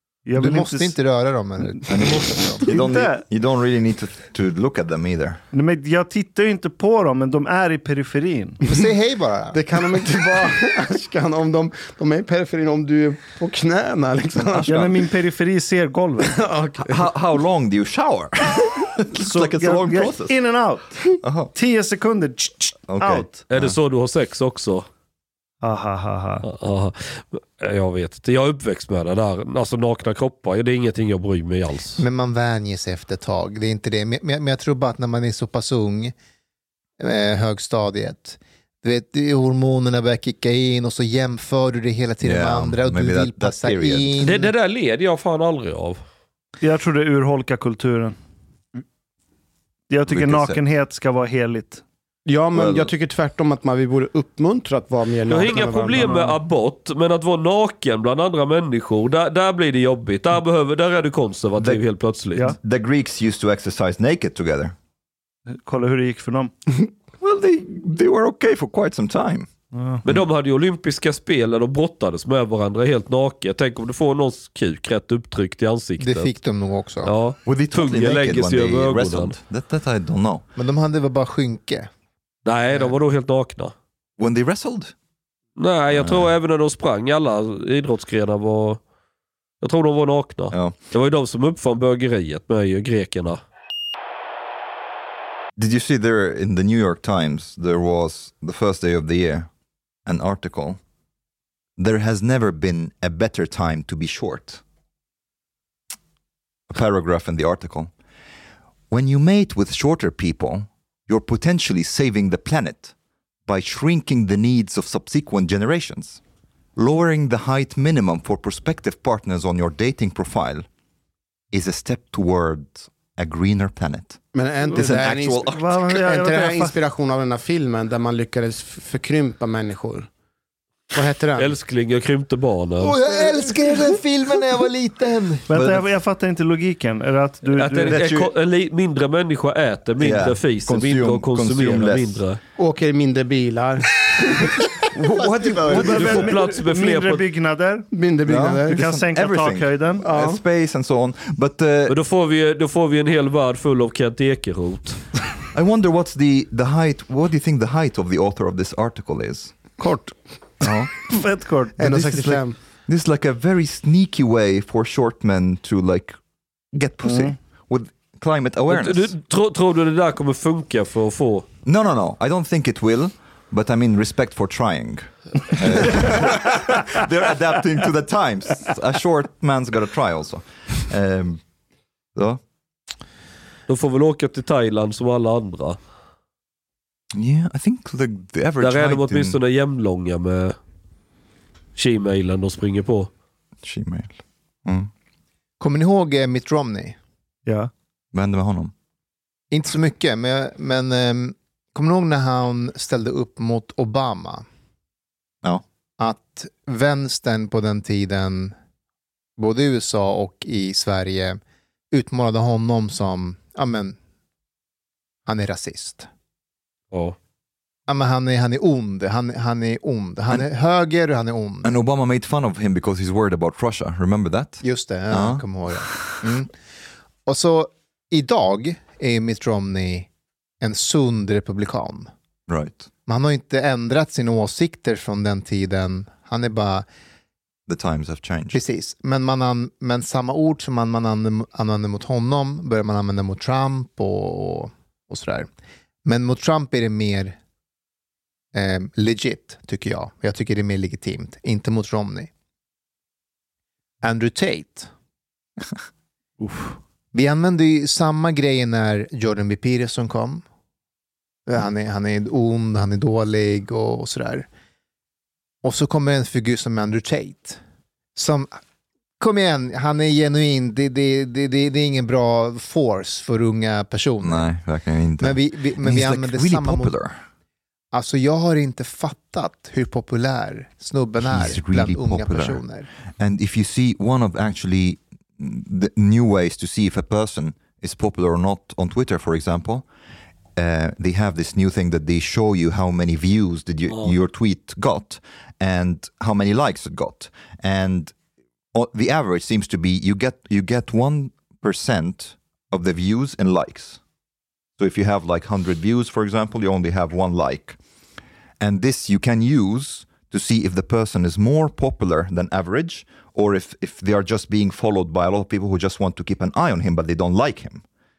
Jag Du vill måste inte, inte... röra dem. Eller, eller låta dem. You don't, Inte. need, you don't really need to, to look at them either. Nej, men jag tittar ju inte på dem, men de är i periferin. Men Säg hej bara. Det kan de inte vara, Ashkan, om de, de är i periferin om du är på knäna. Liksom. Ja, men min periferi ser golvet. How, how long do you shower? It's like it's a long jag- process. In and out. Aha. Tio sekunder. tsch, tsch, Okej. Out. Är det så du har sex också? Aha, ha, ha. Ja, Jag vet inte. Jag är uppväxt med det där. Alltså nakna kroppar, det är ingenting jag bryr mig alls. Men man vänjer sig efter ett tag. Det är inte det. Men, men, men jag tror bara att när man är så pass ung, eh, högstadiet, du vet, det är hormonerna börjar kicka in och så jämför du det hela tiden Ja, med andra och du maybe vill that- that passa period. in. Det, det där led jag fan aldrig av. Jag tror det urholkar kulturen. Jag tycker Vilket sätt? nakenhet ska vara heligt. Ja, men Well- jag tycker tvärtom att man, vi borde uppmuntra att vara mer Jag har nakna inga med varandra. Mm. problem med abort, men att vara naken bland andra människor, där, där blir det jobbigt. Där, behöver, där är du konservativ Det- helt plötsligt. Ja. The Greeks used to exercise naked together. Kolla hur det gick för dem. Well, they, they were okay for quite some time. Ja. Men de hade ju olympiska spel där de brottades med varandra helt nakna. Tänk om du får någons kuk rätt upptryckt i ansiktet. Det fick de nog också. Ja. Were they totally naked Tungan lägger when sig över they ögonen. wrestled? That, that I don't know. Men de hade väl bara skynke. Nej, de var nog helt nakna. When they wrestled? Nej, jag tror även när de sprang, alla idrottsgrenar var... Jag tror de var nakna. Ja. Det var ju de som uppfann bögeriet med ju grekerna. Did you see there in the New York Times, there was the first day of the year, an article. There has never been a better time to be short. A paragraph in the article. When you mate with shorter people, you're potentially saving the planet by shrinking the needs of subsequent generations, lowering the height minimum for prospective partners on your dating profile is a step toward a greener planet. Men är inte This is det an här, en, actual ins- Va, va, jag- är jag- inte det här jag- inspiration av den här filmen där man lyckades f- förkrympa människor? Vad hette den? Älskling, jag krympte barnen. Åh, jag älskade den filmen när jag var liten! Vänta, jag, jag fattar inte logiken. Är det att du... Att du en, That en, you- ko- en li- mindre människa äter mindre, Yeah. fiser Consume- mindre och konsumerar consumeless. mindre. Åker i mindre bilar, what do you- what do you Du Men- får plats med fler Mindre på... byggnader, mindre du byggnader. kan sänka everything. takhöjden. uh, space and so on. But uh, Men då får, vi, då får vi en hel värld full av Kent Ekeroth. I wonder what's the the height. What do you think the height of the author of this article is? Kort, Uh, Fett kort. Men this is 1,65. this is like a very sneaky way for short men to like get pussy Mm. with climate awareness. Du, tro, tror du det där kommer funka för att få... No, no, no. I don't think it will. But I mean, respect for trying. Uh, they're adapting to the times. A short man's got to try also. Um, so, De får väl åka till Thailand som alla andra. yeah, I think the, the average Där är de height in åtminstone jämnlånga med Shemailen de springer på. Gmail. Mm. Kommer ni ihåg eh, Mitt Romney? Ja. Vad hände med honom? Inte så mycket, men, men ehm, kommer ni ihåg när han ställde upp mot Obama? Ja. Att vänstern på den tiden, både i USA och i Sverige, utmålade honom som, ja men, han är rasist. Ja. Ja, men han, är, han är ond, han, han är ond. Han är höger och han är ond. And Obama made fun of him because he's worried about Russia. Remember that? Just det, ja, Ja. jag kommer ihåg det. Mm. Och så idag är Mitt Romney en sund republikan. Right. Men han har ju inte ändrat sina åsikter från den tiden. Han är bara, The times have changed. precis. Men, man an, men samma ord som man, man an- använder mot honom börjar man använda mot Trump och, och, och sådär. Men mot Trump är det mer eh, legit, tycker jag. Jag tycker det är mer legitimt. Inte mot Romney. Andrew Tate. Vi använde ju samma grejer när Jordan B. Peterson kom. Eh, Han är, han är ond, han är dålig och, och sådär. Och så kommer en figur som Andrew Tate. Som, kom igen, han är genuin. Det, det, det, det, det är ingen bra force för unga personer. Nej, verkligen inte. Men vi, vi, men He's vi like använder really samma... mot- popular. Alltså jag har inte fattat hur populär snubben He's är bland really unga popular. personer. And if you see one of actually the new ways to see if a person is popular or not on Twitter, for example, uh, they have this new thing that they show you how many views did you, your tweet got and how many likes it got. And o- the average seems to be you get you get one percent of the views and likes. So if you have like hundred views, for example, you only have one like. And this you can use to see if the person is more popular than average or if, if they are just being followed by a lot of people who just want to keep an eye on him but they don't like him.